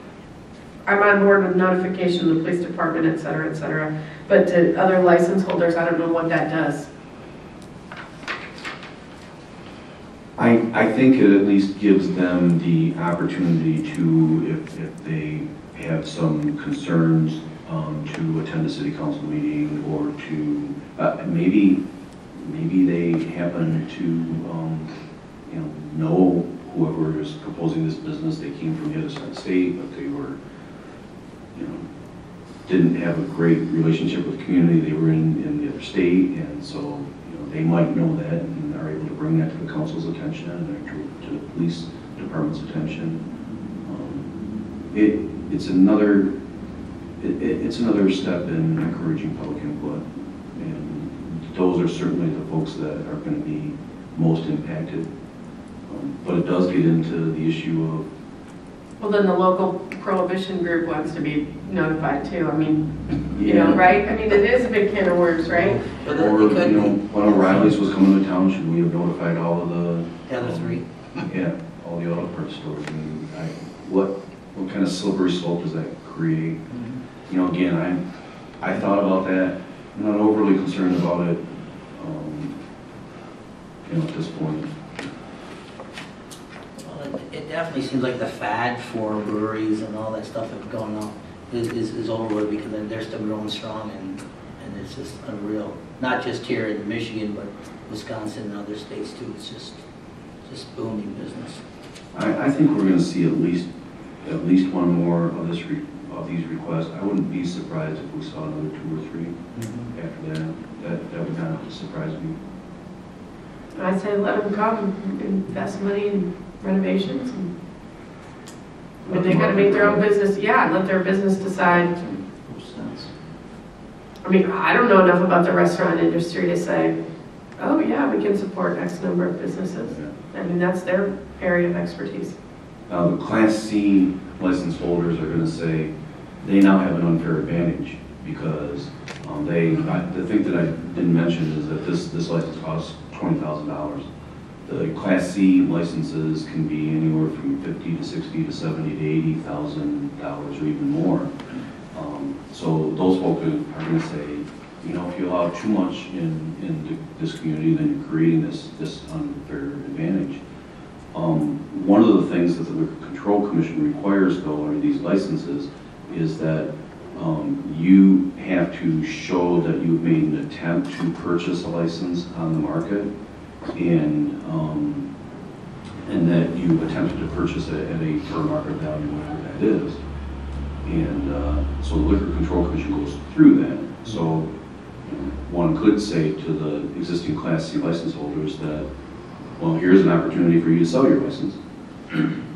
I'm on board with notification of the police department, et cetera, et cetera. But to other license holders, I don't know what that does. I, I think it at least gives them the opportunity to, if, if they have some concerns, um, to attend a city council meeting or to, uh, maybe, maybe they happen to, um, you know, know whoever is proposing this business, they came from the other side of the state, but they were, you know, didn't have a great relationship with the community, they were in, in the other state, and so, you know, they might know that and are able to bring that to the council's attention and to, to the police department's attention. Um, It, it's another, it, it- it's another step in encouraging public input, and those are certainly the folks that are gonna be most impacted. Um, But it does get into the issue of Well, then the local prohibition group wants to be notified too. I mean, you know, right? I mean, it is a big can of worms, right? But then Or, they you know, could, when O'Reilly's was coming to town, should we have notified all of the, the other three. yeah, all the auto parts stores? And I, what, what kind of slippery slope does that create? You know, again, I, I thought about that, I'm not overly concerned about it, um, you know, at this point. It definitely seems like the fad for breweries and all that stuff have gone up, is, is, is over because they're- they're still growing strong and, and it's just unreal. Not just here in Michigan, but Wisconsin and other states too. It's just, just booming business. I, I think we're gonna see at least, at least one more of this, re- of these requests. I wouldn't be surprised if we saw another two or three mm-hmm. after that. That, that would not surprise me. I say let them come, invest money in renovations. But I mean, they gotta make their own business, yeah, let their business decide. Makes sense. I mean, I don't know enough about the restaurant industry to say, oh, yeah, we can support X number of businesses. Yeah. I mean, that's their area of expertise. Now, the Class C license holders are gonna say, they now have an unfair advantage because um, they, I- the thing that I didn't mention is that this, this license costs twenty thousand dollars. The Class C licenses can be anywhere from fifty to sixty to seventy to eighty thousand dollars or even more. Um, So those folks are are gonna say, you know, if you allow too much in, in this community, then you're creating this, this unfair advantage. Um, One of the things that the Control Commission requires though under these licenses is that um, you have to show that you've made an attempt to purchase a license on the market and, um, and that you attempted to purchase it at a fair market value, whatever that is. And uh, so the Liquor Control Commission goes through that. So you know, one could say to the existing Class C license holders that, well, here's an opportunity for you to sell your license,